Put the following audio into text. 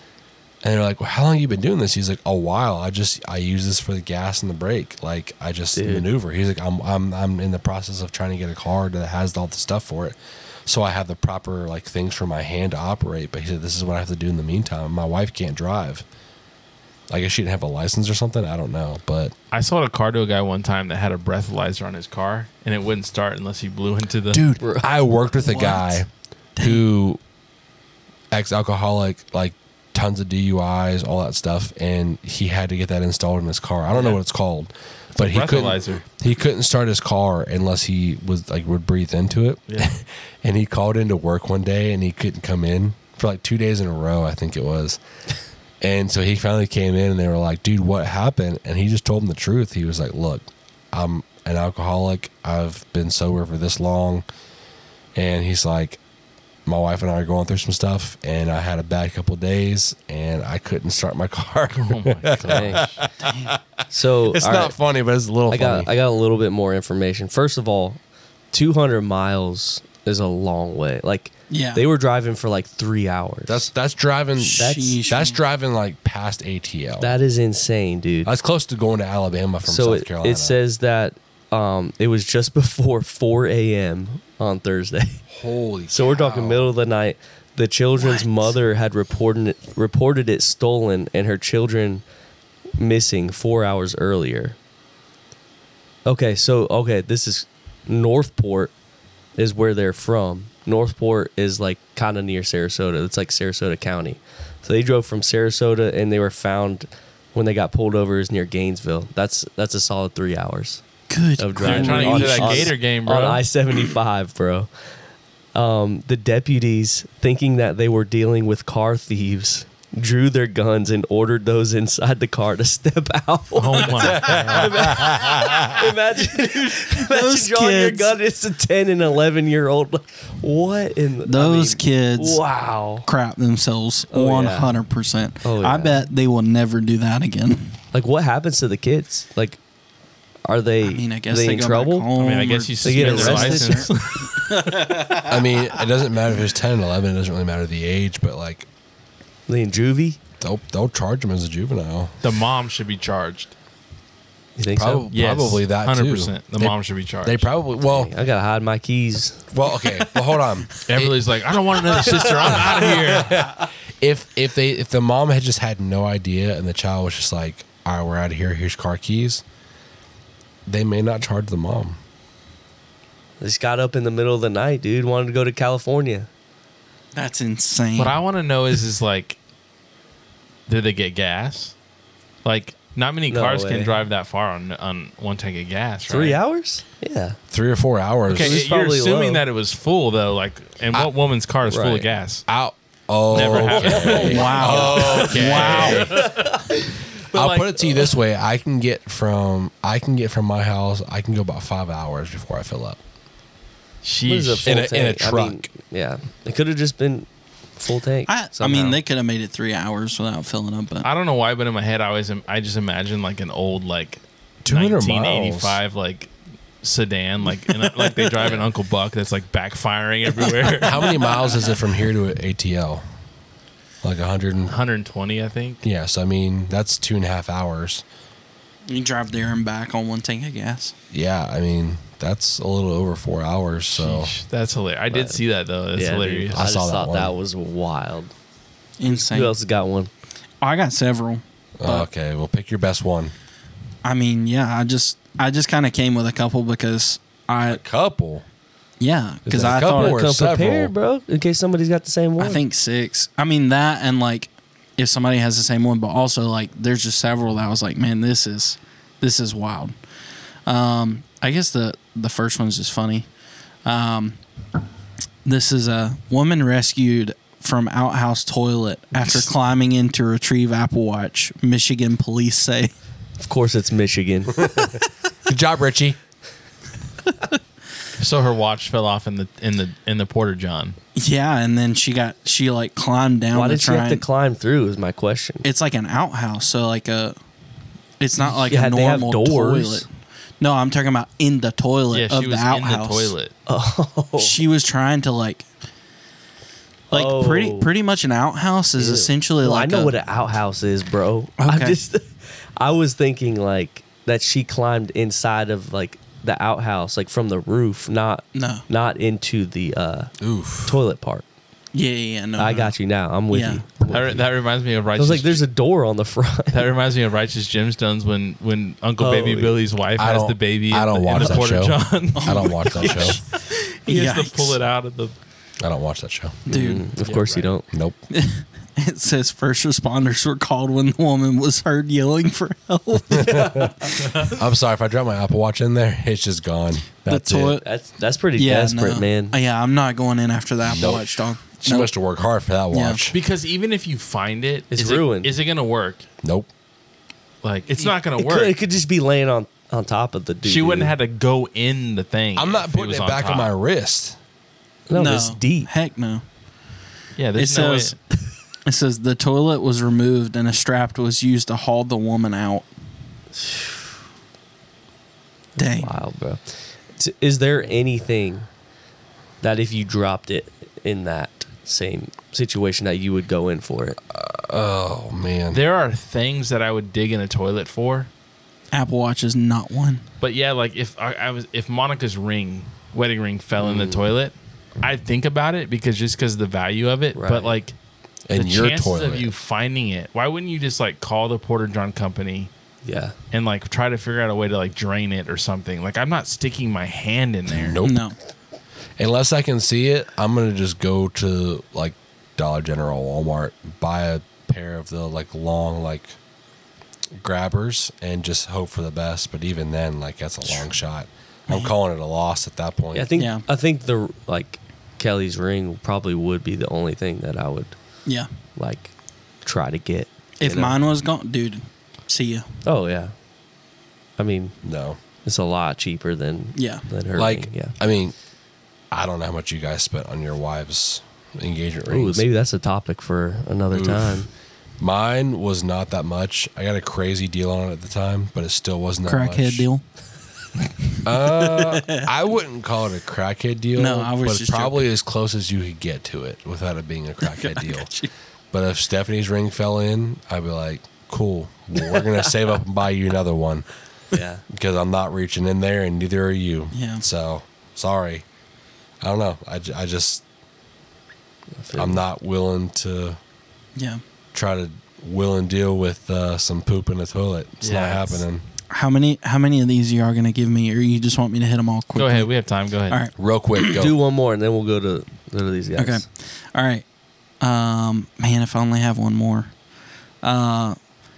And they're like, Well, how long you been doing this? He's like, A while. I just I use this for the gas and the brake. Like I just Dude. maneuver. He's like, I'm I'm I'm in the process of trying to get a car that has all the stuff for it. So I have the proper like things for my hand to operate. But he said, This is what I have to do in the meantime. My wife can't drive. I guess she didn't have a license or something. I don't know. But I saw a cardo guy one time that had a breathalyzer on his car, and it wouldn't start unless he blew into the. dude i worked with a What? guy who ex-alcoholic like tons of duis all that stuff and he had to get that installed in his car i don't know what it's called but he breathalyzer. couldn't he couldn't start his car unless he was like would breathe into it Yeah. and he called into work one day and he couldn't come in for like two days in a row i think it was and so he finally came in and they were like, dude, what happened? And he just told them the truth. He was like, look, I'm an alcoholic. I've been sober for this long. And he's like, my wife and I are going through some stuff. And I had a bad couple of days and I couldn't start my car. Oh my god. Dang. So it's all not right. funny, but it's a little I funny. got I got a little bit more information. First of all, 200 miles is a long way. Like Yeah. they were driving for like 3 hours. that's that's driving that's, Sheesh, that's man. driving like past ATL. that is insane, dude. that's close to going to Alabama from so South it, Carolina. it says that um it was just before 4 a.m. on Thursday. holy So we're talking cow. middle of the night. The children's mother had reported it, reported it stolen and her children missing four hours earlier. Okay, so okay, this is Northport is where they're from. Northport is like kind of near Sarasota. It's like Sarasota County. So they drove from Sarasota and they were found when they got pulled over is near Gainesville. That's that's a solid three hours Good. of They're driving. trying to on- get to that on- Gator game, on I bro. seventy five, bro. Um, the deputies, thinking that they were dealing with car thieves, drew their guns and ordered those inside the car to step out. Oh my god. imagine, Those imagine drawing your kids. gun. It's a ten and eleven year old. Like, What in the- I Those mean, kids Wow. crap themselves Oh, one yeah. hundred percent. Oh, yeah. I bet they will never do that again. Like what happens to the kids? Like, are they? I mean, I guess they, they, in go trouble. Back home I mean, I or- guess you They get suspend their arrested? license. I mean, it doesn't matter if it's 10 and 11. It doesn't really matter the age, but like, They in juvie. they'll, they'll charge him as a juvenile. The mom should be charged. You think Prob- so? Yes, Probably that too. 100%. The They- mom should be charged. They probably, well, I gotta hide my keys. well, okay. Well, hold on. Everybody's like, I don't want another sister. I'm out of here. If, if they, if the mom had just had no idea and the child was just like, all right, we're out of here. Here's car keys. They may not charge the mom. Just got up in the middle of the night, dude. Wanted to go to California. That's insane. What I want to know is, is like, did they get gas? Like, not many No cars way. can drive that far on on one tank of gas. Right? Three hours? Yeah. Three or four hours. Okay, was you're probably assuming low. that it was full though. Like, and what woman's car is full of Right. gas? Out. Oh, Never happened. wow. okay. Wow. I'll like- put it to you this way: I can get from I can get from my house. I can go about five hours before I fill up. Sheesh. What is a full In a- in a tank? I mean, truck. yeah. It could have just been full tank. I, I mean, they could have made it three hours without filling up, but I don't know why, but in my head, I always I just imagine like an old like 200 1985 like sedan, like in a, like they drive an Uncle Buck that's like backfiring everywhere. How many miles is it from here to ATL? Like 100 and 120, I think. yeah. So I mean, that's two and a half hours. You drive there and back on one tank of gas. Yeah, I mean, that's a little over four hours. So Sheesh, that's hilarious. I did see that though. That's Oh. dude. hilarious. I, I just saw that thought one. that was wild. Insane. Oh, Who else has got one? I got several. uh, okay, well, pick your best one. I mean, yeah, I just I just kind of came with a couple because I Couple. yeah Is because that a I couple thought or- Come several. prepared, bro. In case somebody's got the same one. I think six. I mean that and like if somebody has the same one, but also like there's just several that I was like, man, this is this is wild. Um, I guess the the first one's just funny. Um, this is a woman rescued from outhouse toilet after climbing in to retrieve Apple Watch. Michigan police say. of course, it's Michigan. Good job, Richie. So her watch fell off in the in the in the Porter John. Yeah, and then she got she like climbed down. Why to did she try have to and- climb through? Is my question. It's like an outhouse, so like a. It's not like Yeah, a they have normal doors. toilet. No, I'm talking about in the toilet Yeah, of she the was in outhouse. the toilet. Oh, She was trying to like, like pretty Oh. pretty much an outhouse is essentially Well, like I know a- what an outhouse is, bro. I Okay. just I was thinking like that she climbed inside of like the outhouse, like from the roof, not No. not into the uh Oof. toilet part. yeah yeah yeah, no I no, got you now. I'm with Uh-huh. Yeah. you. That, re- that reminds me of I righteous. was like, there's a door on the front. that reminds me of righteous gemstones when when Uncle Oh, Baby yeah. Billy's wife I has don't- the baby. I in don't the, in watch the that Porter show. John. I don't watch that show. he has Yikes. to pull it out of the. I don't watch that show. no. dude. Of course you don't. Nope. It says first responders were called when the woman was heard yelling for help. I'm sorry if I dropped my Apple Watch in there. It's just gone. the That's toilet. it. That's that's pretty Yeah, desperate, no. man. Uh, Yeah, I'm not going in after that Apple Nope. Watch, dog. She must have worked hard for that Yeah. watch. Because even if you find it, It's is ruined. It, is it gonna work? Nope. Like it's not gonna It work. could, it could just be laying on on top of the dude. she wouldn't have had to go in the thing. I'm not if putting was it on back top. on my wrist. No, it's deep. Heck no. Yeah, It there's no way. says, it says the toilet was removed and a strap was used to haul the woman out. Dang. Wild, bro. T- Is there anything that if you dropped it in that same situation that you would go in for it? Oh man. There are things that I would dig in a toilet for, Apple Watch is not one. but yeah, like if I, I was if Monica's ring, wedding ring, fell in Mm. the toilet, I'd think about it because just because of the value of it. Right. But like and the your chances toilet. of you finding it, why wouldn't you just like call the Porter John company Yeah. and like try to figure out a way to like drain it or something? Like I'm not sticking my hand in there. Nope. No. Unless I can see it, I'm gonna just go to like Dollar General, Walmart, buy a pair of the like long like grabbers and just hope for the best. But even then, like that's a long shot. I'm calling it a loss at that point. Yeah, I think Yeah. I think the like Kelly's ring probably would be the only thing that I would Yeah. like try to get. If you know? mine was gone, dude, see ya. Oh yeah. I mean, no. it's a lot cheaper than Yeah. than her Like ring. Yeah. I mean, I don't know how much you guys spent on your wives' engagement Ooh, rings. maybe that's a topic for another Oof. time. Mine was not that much. I got a crazy deal on it at the time, but it still wasn't that much. Crackhead deal. Uh, I wouldn't call it a crackhead deal. No, I was but it's just probably as close as you could get to it without it being a crackhead deal. But if Stephanie's ring fell in, I'd be like, "Cool, well, we're gonna save up and buy you another one Yeah. because I'm not reaching in there, and neither are you." Yeah. So sorry. I don't know. I, ju- I just I feel I'm you. not willing to Yeah. try to will and deal with uh, some poop in the toilet. It's Yeah, not it's- happening. How many how many of these you are gonna give me, or you just want me to hit them all quick? Go ahead, we have time. Go ahead. All right. Real quick, go. do one more and then we'll go to go to these guys. Okay. All right. Um, man, if I only have one more. Uh,